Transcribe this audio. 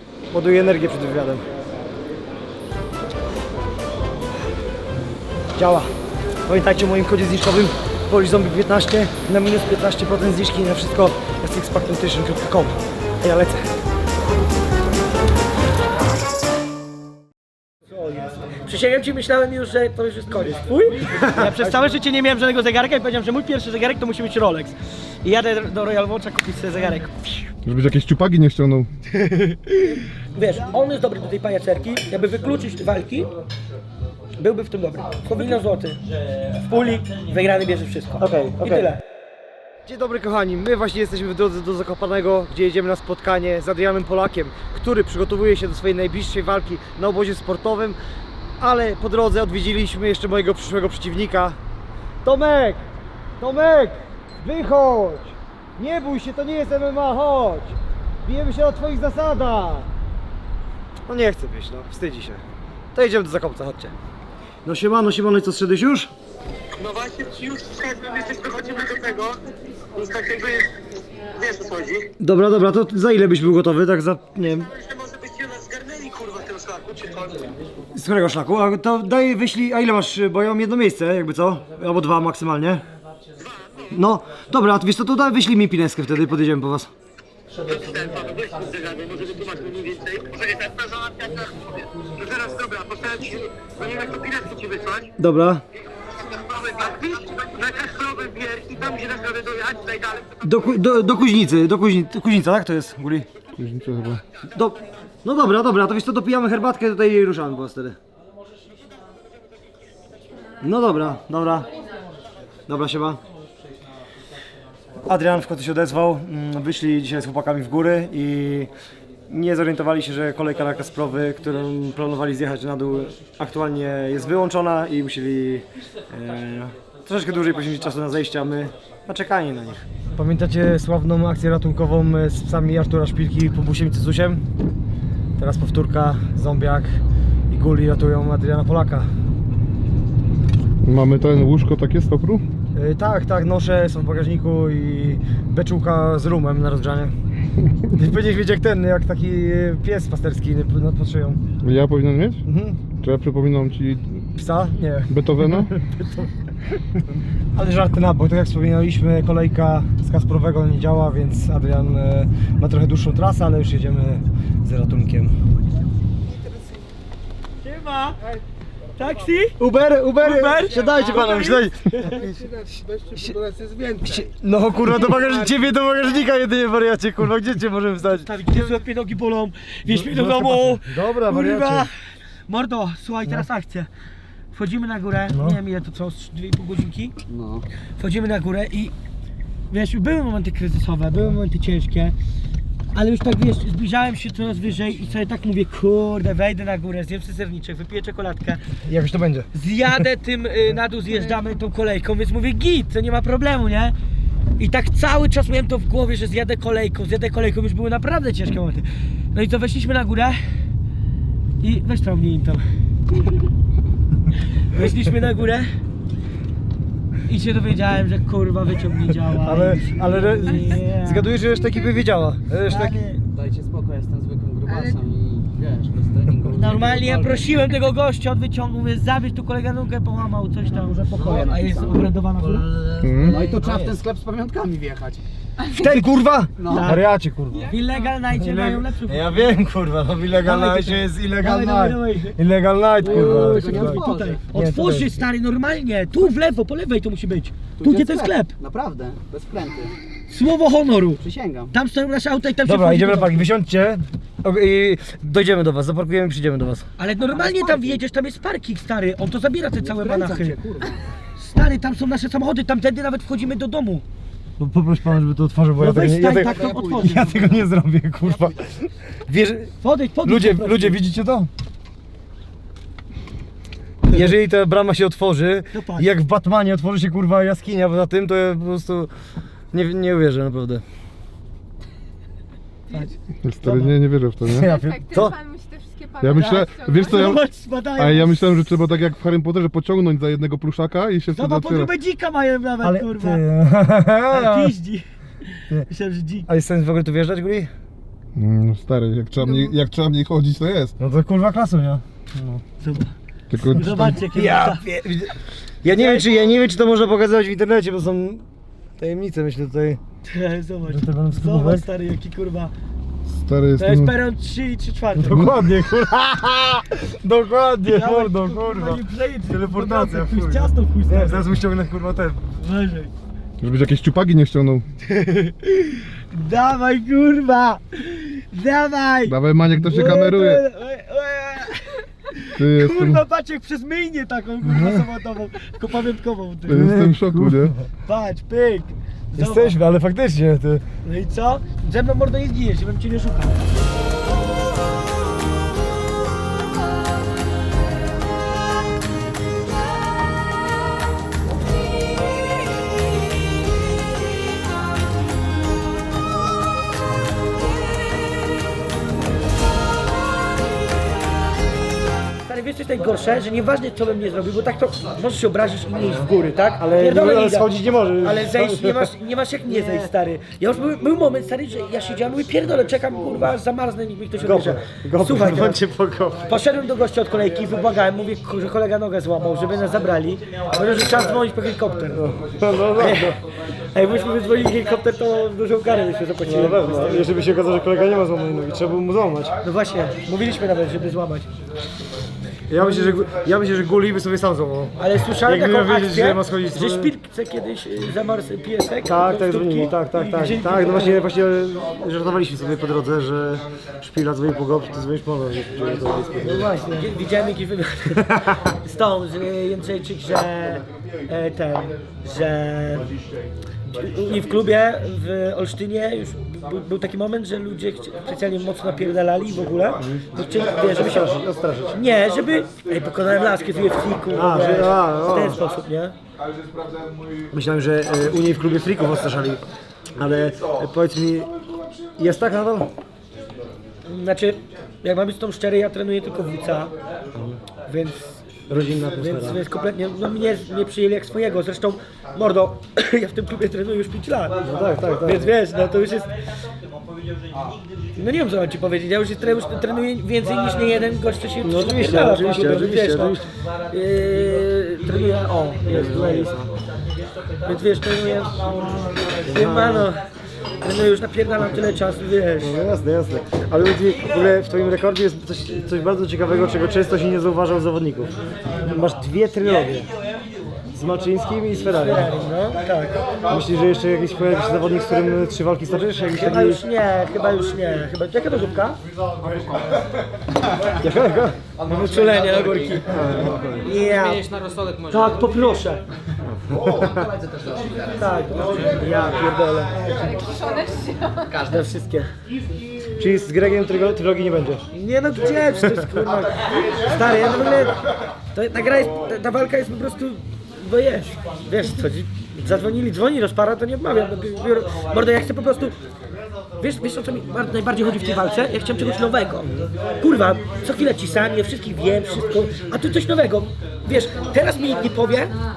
Ładuję energię przed wywiadem. Działa. Pamiętajcie o moim kodzie zniżkowym PoliZombie 15 na minus 15% zniżki na wszystko na sixpacknutrition.com. A ja lecę. Przysięgam ci, myślałem już, że to już jest koniec. Twój? Ja przez całe życie nie miałem żadnego zegarka i powiedziałem, że mój pierwszy zegarek to musi być Rolex. I jadę do Royal Watcha kupić sobie zegarek. Żebyś jakieś ciupagi nie ściągnął. Wiesz, on jest dobry do tej pajacerki, jakby wykluczyć walki, byłby w tym dobry. Powinno złoty. W puli wygrany bierze wszystko. Okej, I okej. tyle. Dzień dobry kochani, my właśnie jesteśmy w drodze do Zakopanego, gdzie jedziemy na spotkanie z Adrianem Polakiem, który przygotowuje się do swojej najbliższej walki na obozie sportowym, ale po drodze odwiedziliśmy jeszcze mojego przyszłego przeciwnika. Tomek! Tomek! Wychodź! Nie bój się, to nie jest MMA, chodź! Bijemy się na twoich zasadach! No nie chce być, no, wstydzi się. To jedziemy do Zakopca, chodźcie. No siemano, siemano, i co, zszedłeś już? No właśnie już wszedłem, jeszcze dochodzimy do tego. Już tak jakby, wiesz o co chodzi? Dobra, dobra, to za ile byś był gotowy, tak za, nie wiem, Że może byście nas zgarnęli kurwa tym szlaku, czy co? Z którego szlaku? A to daj wyślij, a ile masz, bo ja mam jedno miejsce, jakby co? Albo dwa maksymalnie. No, dobra, a wiesz co, to daj wyślij mi pineskę wtedy podjedziemy po was. Ten pan, weź mi zegarek, może wytłumacz mi mniej więcej. Może jest tak na teraz dobra, postaram ci, no nie wiem jak to ci wysłać. Dobra. A ty na Kasprowy wierch i tam nas dojechać, najdalej. Do, Ku- do, do Kuźnicy, do Kuźnicy, Kuźnica, tak to jest, Guli? Różnica chyba. Do, no dobra, dobra, to wiesz co, dopijamy herbatkę tutaj i ruszamy po was wtedy. No dobra, dobra. Dobra, siema. Adrian w końcu się odezwał. Mm, Wyszli dzisiaj z chłopakami w góry i nie zorientowali się, że kolejka na Kasprowy, którą planowali zjechać na dół, aktualnie jest wyłączona i musieli e, troszeczkę dłużej poświęcić czasu na zejście, a my na czekanie na nich. Pamiętacie sławną akcję ratunkową z psami Artura Szpilki po busiem i Cezusiem? Teraz powtórka, Zombiak i Guli ratują Adriana Polaka. Mamy ten łóżko takie z topru? Yy, tak, tak, noszę, są w bagażniku i beczułka z rumem na rozgrzanie. Będziesz wiedzieć jak ten, jak taki yy, pies pasterski nad pod szyją. Ja powinien mieć? Mhm. Czy ja przypominam ci Psa? Nie. Beethovena? Ale żarty na bok, tak jak wspominaliśmy, kolejka z Kasprowego nie działa, więc Adrian e, ma trochę dłuższą trasę, ale już jedziemy z ratunkiem. Siema! Taksi? Uber, Uber, Uber? siadajcie panem, siadajcie. Si- No kurwa, do bagażnika, ciebie do bagażnika jedynie wariacie, kurwa, gdzie cię możemy wstać? Tak, gdzie mnie nogi bolą? Wieź mnie do domu! Dobra, Kurwa! wariacie. Mordo, słuchaj, teraz akcja. Wchodzimy na górę, No. nie wiem ile to co, z 2,5 godzinki? No. Wchodzimy na górę i wiesz, były momenty kryzysowe, były momenty ciężkie, ale już tak wiesz, zbliżałem się coraz wyżej i sobie tak mówię, kurde, wejdę na górę, zjem serniczek, wypiję czekoladkę, Jakoś to będzie. zjadę tym y, na dół, zjeżdżamy tą kolejką, więc mówię git, to nie ma problemu, nie? I tak cały czas miałem to w głowie, że zjadę kolejką, zjadę kolejką, już były naprawdę ciężkie momenty. No i to weszliśmy na górę i weź tam mnie im tam. Weszliśmy na górę i się dowiedziałem, że kurwa wyciąg nie działa. Ale, i- ale re, Nie. zgaduję, że reszta ekipy wiedziała. Reszta. Ale Dajcie spokój, jestem zwykłym grubasem i wiesz, bez treningu. Normalnie ja prosiłem tego gościa od wyciągu, mówię, zabierz tu kolega nogę, połamał coś tam, że pokojem, a jest obrandowana fura? Mhm. No i tu trzeba w ten sklep z pamiątkami wjechać. W ten kurwa! No. Wariacie kurwa. W Illegal Nightie mają lepszy Ja wiem kurwa, no w Illegal Night jest Illegal Night. Illegal Night kurwa. Otwórzcie tutaj. stary, normalnie, tu w lewo, po lewej to musi być. Tu, gdzie gdzie ten sklep. Naprawdę, bez wkręty. Słowo honoru. Przysięgam. Tam stoją nasze auta i tam się Dobra, wchodzi idziemy do na parking, wysiądźcie o- i dojdziemy do was, zaparkujemy i przyjdziemy do was. Ale normalnie tam wjedziesz, tam jest parking stary, on to zabiera te całe Wkręcam kurwa. Stary, tam są nasze samochody, tamtędy nawet wchodzimy do domu. No poproś pan, żeby to otworzył, bo No ja, tego nie, ja, stań tego, tak, to otworzy. ja tego nie zrobię kurwa. Wiesz, Podejdź, podejdź. ludzie, po prostu. ludzie widzicie to? Jeżeli ta brama się otworzy, patrz. jak w Batmanie otworzy się kurwa jaskinia poza tym, to ja po prostu nie, nie uwierzę naprawdę. Stary, nie, nie wierzę w to, nie? Ja, Tak, ten to, pan musi te wszystkie Ja myślę, wiesz co, ja, Zobacz, spadają. a ja myślałem, że trzeba tak jak w Harry Potterze pociągnąć za jednego pluszaka i się wtedy Zobacz, otwiera. podróbę dzika mają nawet, ale kurwa. ty, Ale piździ. Myślałem, że dzik. A jest sens w ogóle tu wjeżdżać, Guli? Mm, stary, jak trzeba, mniej, jak trzeba mniej chodzić, to jest. No to kurwa klasu, nie? Tylko czy tam- Zobaczcie, jakie Ja, ja nie wiem, czy ja nie wiem, czy to można pokazywać w internecie, bo są tajemnice, myślę tutaj. Zobacz, to będą zobacz spróbować? stary, jaki kurwa. stary jest To jest ten- peron 3 i 3 czwarte. Dokładnie, kurwa. Dokładnie, mordo, kurwa, kurwa. nie przejdź. Teleportacja, chuj. Pójść ciasto w chuj Nie, stary. zaraz mu ściągnę kurwa ten. Uważaj. Żebyś jakieś ciupagi nie ściągnął. Dawaj kurwa! Dawaj! Dawaj Maniek, to się kameruje. Ty jestem, Kurwa patrz jak przez myjnię taką kurwa samolotową, tylko pamiątkową. Ty. ty jestem w szoku, nie? Patrz, pyk! Zobacz. Jesteśmy, ale faktycznie, ty. No i co? Ze mną mordo nie zginiesz, ja bym cię nie szukał. Wiesz co jest najgorsze? Że nieważne co bym nie zrobił, bo tak to możesz się obrazić i nie iść w góry, tak? Ale Pierdolę nie- idę. schodzić nie możesz. Ale zejść nie masz, nie masz jak nie zejść, stary. Ja już był, był moment, stary, że ja siedziałem, mówię, pierdolę, czekam, kurwa, aż zamarzne, niech mi ktoś odbierze. Słuchaj, teraz, bądźcie poszedłem do gościa od kolejki, wybłagałem, mówię, że kolega nogę złamał, żeby nas zabrali. Powiedział, że trzeba dzwonić po helikopter. No, no, no. A jakbyśmy wydzwonili helikopter, to dużą karę byśmy No zapłacili. na pewno. Jeżeli by się okazało, że kolega nie ma złamanej nogi, trzeba by mu złamać. No właśnie, mówiliśmy nawet, żeby złamać. Ja myślę, że, ja myślę, że Guli by sobie sam złamał. Ale słyszałem Jakby taką miał wiedzieć, akcję, że ma schodzić z- że szpilce kiedyś y, zamarł piesek. Tak, do tak, stópki dzwonili, tak, tak, i tak. wzięli Tak, no właśnie, właśnie żartowaliśmy sobie po drodze, że szpila dzwoni po go, ty dzwonisz po. No właśnie, wi- widziałem jakiś wywiad z tą, z Jędrzejczyk, że e, ten, że nich w klubie w Olsztynie już był, był taki moment, że ludzie chci- specjalnie mocno napierdalali w ogóle, bo chcieli, wiesz, żeby się... Odstraszyć. Nie, żeby... Ej, pokonałem laskę z UFC-ku, A, wiesz, że- a, w o. ten sposób, nie? Myślałem, że e, u niej w klubie frików odstraszali. Ale e, powiedz mi, jest tak nadal? Znaczy, jak mam być z tą szczery, ja trenuję tylko WCA, więc Rodzinna Więc, atmosfera. więc kompletnie, no mnie, mnie przyjęli jak swojego, zresztą mordo, ja w tym klubie trenuję już 5 lat. No tak, tak, tak. Więc wiesz, no to już jest... No nie wiem co mam ci powiedzieć, ja już, jest, już trenuję więcej niż nie jeden gość, co się No oczywiście, oczywiście, oczywiście, wiesz, no. oczywiście. Yy, trenuję, o, jest duelist. Więc wiesz, trenuję, nie ma no, trenuję już napierdalam tyle czasu, wiesz. No jasne, jasne. Ale mi, w ogóle w twoim rekordzie jest coś, coś bardzo ciekawego, czego często się nie zauważa u zawodników. Masz dwie trylogie. Z Malczyńskim i z Ferrari. No, tak. Myślisz, że jeszcze jakiś pojawi się zawodnik, z którym trzy walki stoczysz? Jakiś Chyba taki... już nie, chyba już nie. Chyba, jaka to zupka? Jaka, jaka? Mam uczulenie na górki. Ja. na rozsądek może. Tak, poproszę. Tak, ja pierdolę. Każde wszystkie. Czyli z Gregiem trylo- trylogii nie będzie. Nie no gdzie, czy to jest kurwa. Stary, ja w ogóle. To, ta gra jest, ta, ta walka jest po prostu. Bo jest. Wiesz co, ci zadzwonili, dzwoni rozpara, to nie odmawiam. No, bi- Mordo, ja chcę po prostu. Wiesz, wiesz o co mi bar- najbardziej chodzi w tej walce? Ja chciałem czegoś nowego. Kurwa, co chwilę ci sam, ja wszystkich wiem, wszystko, a tu coś nowego. Wiesz, teraz mi nie powie,